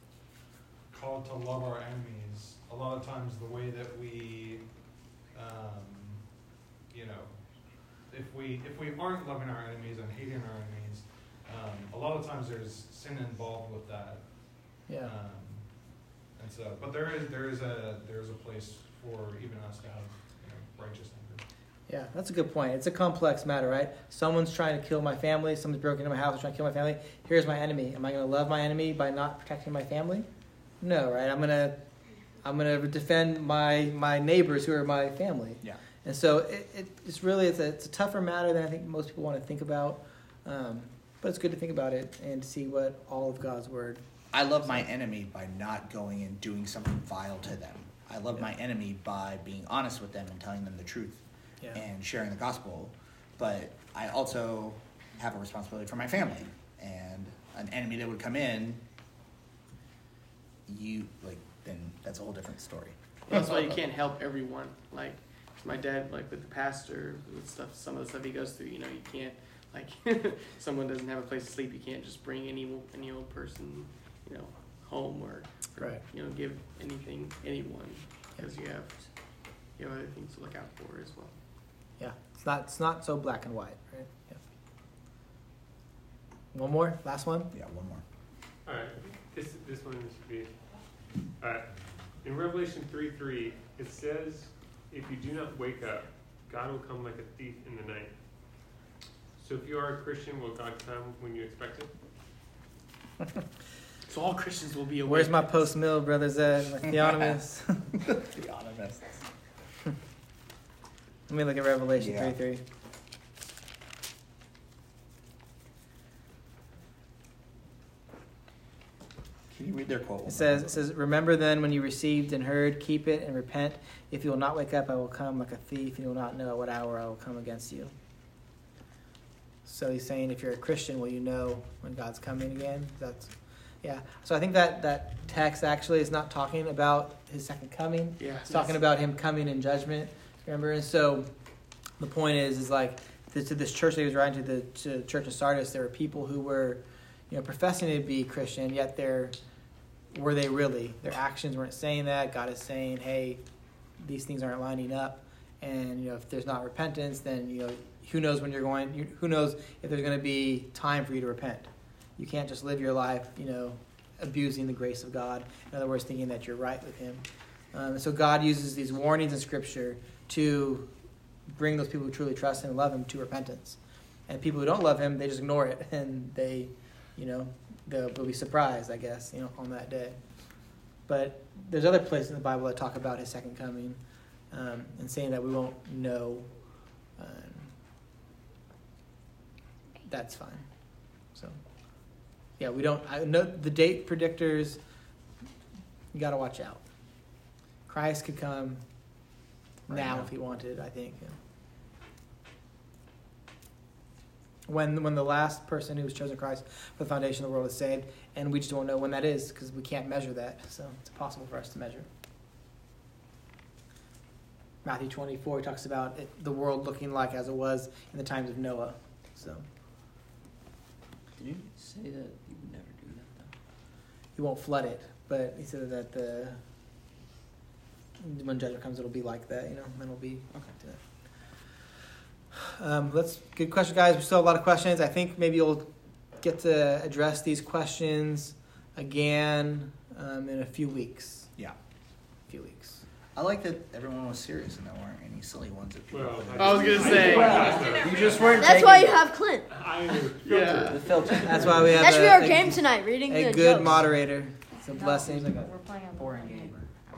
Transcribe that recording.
called to love our enemies, a lot of times the way that we, um, you know, if we if we aren't loving our enemies and hating our enemies, um, a lot of times there's sin involved with that. Yeah. Um, and so, but there is there is a there is a place for even us to have you know, righteous anger. Yeah, that's a good point. It's a complex matter, right? Someone's trying to kill my family. Someone's broken into my house, trying to kill my family. Here's my enemy. Am I going to love my enemy by not protecting my family? No, right? I'm gonna, I'm gonna defend my my neighbors who are my family. Yeah. And so it, it, it's really it's a, it's a tougher matter than I think most people want to think about. Um, but it's good to think about it and see what all of God's word. I love my enemy by not going and doing something vile to them. I love Yeah. my enemy by being honest with them and telling them the truth Yeah. and sharing the gospel. But I also have a responsibility for my family. And an enemy that would come in, you, like, then that's a whole different story. That's why you can't help everyone. Like my dad, like with the pastor, with stuff, some of the stuff he goes through. You know, you can't like someone doesn't have a place to sleep. You can't just bring any any old person, you know, home or, or, Right. you know give anything anyone because you have you have other things to look out for as well. Yeah. It's not it's not so black and white, right? Yeah. One more, last one. Yeah, one more. All right, this this one should be. All right, in Revelation three three, it says, "If you do not wake up, God will come like a thief in the night." So if you are a Christian, will God come when you expect it? So all Christians will be awake. Where's my post mill, brother Zed? My theonomist. Theonomist. Let me look at Revelation Yeah. 3 3. Can you read their quote? It says, it says, Remember then when you received and heard, keep it and repent. If you will not wake up, I will come like a thief, and you will not know at what hour I will come against you. So he's saying, if you're a Christian, will you know when God's coming again? That's, yeah. So I think that that text actually is not talking about his second coming. Yeah. It's talking about him coming in judgment. Remember, and so the point is, is like this, to this church that he was writing to the to church of Sardis, there were people who were, you know, professing to be Christian, yet they're were they really? Their actions weren't saying that. God is saying, hey, these things aren't lining up, and you know, if there's not repentance, then you know, who knows when you're going? Who knows if there's going to be time for you to repent? You can't just live your life, you know, abusing the grace of God. In other words, thinking that you're right with Him. Um, so God uses these warnings in Scripture to bring those people who truly trust Him and love Him to repentance. And people who don't love Him, they just ignore it and they, you know, they'll, they'll be surprised, I guess, you know, on that day. But there's other places in the Bible that talk about His second coming um, and saying that we won't know. Um, that's fine. Yeah, we don't. I know the date predictors. You got to watch out. Christ could come Right now now. if he wanted. I think. yeah. When when the last person who was chosen Christ for the foundation of the world is saved, and we just don't know when that is because we can't measure that, so it's impossible for us to measure. Matthew twenty four talks about it, the world looking like as it was in the times of Noah. So Did you say that you would never do that though? you won't flood it, but he said that the when judgment comes, it'll be like that. You know, and it'll be Okay. to that. Um, let's good question, guys. We still have a lot of questions. I think maybe you'll get to address these questions again um, in a few weeks. Yeah. A few weeks. I like that everyone was serious and there weren't any silly ones that people. Well, put in. I was gonna say. Well, You just weren't That's why you have Clint. I Yeah. the filter. That's why we have That should a, be our a- game tonight, reading a the good jokes. moderator. It's a No, blessing. it like a We're playing a boring game.